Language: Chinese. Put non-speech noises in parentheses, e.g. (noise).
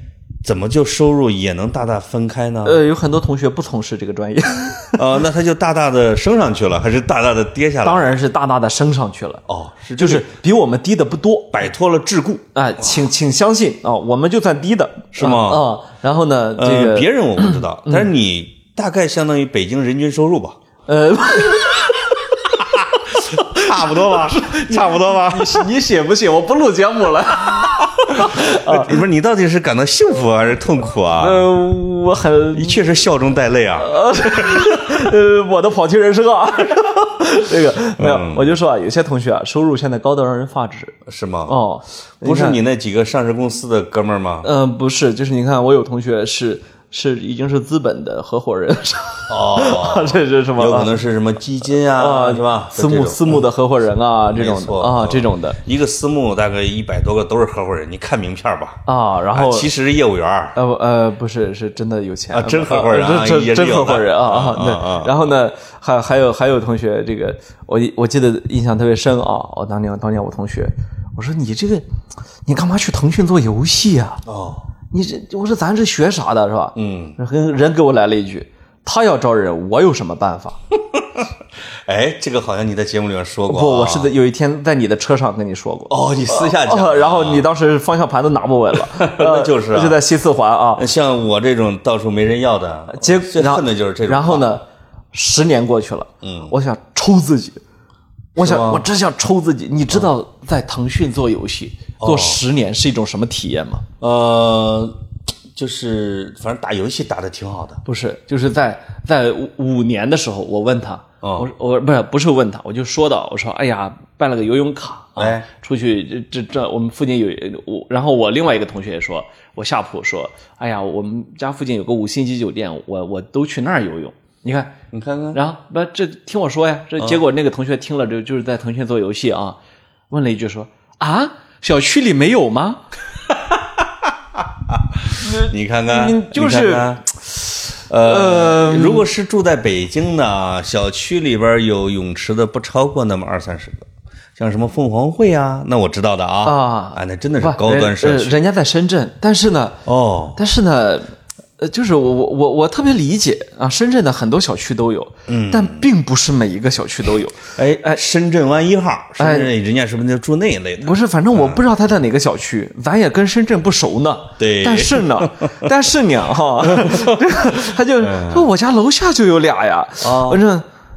怎么就收入也能大大分开呢？呃，有很多同学不从事这个专 (laughs) 业，哦，那他就大大的升上去了，还是大大的跌下来？当然是大大的升上去了，哦，是这就个是比我们低的不多。摆脱了桎梏。哎、请请相信啊、我们就算低的，是吗啊、啊然后呢，这个、嗯呃，别人我不知道，但是你大概相当于北京人均收入吧？ (laughs) 呃，差不多吧，差不多 (laughs) 吧。你写不写？我不录节目了。不是呃你到底是感到幸福啊还是痛苦啊？ (laughs) 呃，我很你确实笑中带泪啊！ (laughs) 呃，我的跑题人生啊，这个没嗯有，我就说啊，有些同学啊，收入现在高到让人发指是吗？，哦。不是看，你那几个上市公司的哥们儿吗？嗯、不是，就是你看，我有同学是是已经是资本的合伙人，哦， (laughs) 这是什么？有可能是什么基金啊，啊，是吧？私募这种私募的合伙人啊，这种没的错啊，嗯这种的一个私募大概一百多个都是合伙人，你看名片吧。啊，然后啊其实是业务员儿呃不呃，不是，是真的有钱啊真合伙人啊呃真也真是真合有的伙人啊啊啊啊啊对。然后呢，还还有还有同学，这个我我记得印象特别深啊，我当年当年我同学，我说你这个你干嘛去腾讯做游戏啊？哦，你这我说咱是学啥的是吧？嗯，人人给我来了一句，他要招人，我有什么办法？哎，这个好像你在节目里面说过啊。不，我是在有一天在你的车上跟你说过。哦，你私下讲哦的，然后你当时方向盘都拿不稳了， (laughs) 那就是啊呃就在西四环啊，像我这种到处没人要的，呃结哦最然后恨的就是这种。然后？呢，十年过去了，嗯，我想抽自己，我想我只想抽自己。你嗯知道在腾讯做游戏哦做十年是一种什么体验吗？呃，就是反正打游戏打的挺好的。不是，就是在在五五年的时候，我问他。哦我我不是不是问他，我就说到我说哎呀，办了个游泳卡，啊哎出去这这这我们附近有我，然后我另外一个同学也说，我下铺说，哎呀，我们家附近有个五星级酒店，我我都去那儿游泳。你看你看看，然后不，这听我说呀，这嗯结果那个同学听了就就是在腾讯做游戏啊，问了一句说啊，小区里没有吗？你看看，你呃嗯就是你看看呃，如果是住在北京呢，小区里边有泳池的不超过那么二三十个，像什么凤凰汇啊，那我知道的啊啊啊，那真的是不高端社人呃区人家在深圳，但是呢，哦。但是呢，呃，就是我我我我特别理解啊，深圳的很多小区都有，嗯，但并不是每一个小区都有，哎哎，深圳湾一号，深哎圳人家是不是就住那一类的？不是，反正我不知道他在哪个小区，咱也跟深圳不熟呢。对但是 (laughs) 呢，但是呢， (laughs) 哈，这个他就说我家楼下就有俩呀，哦反正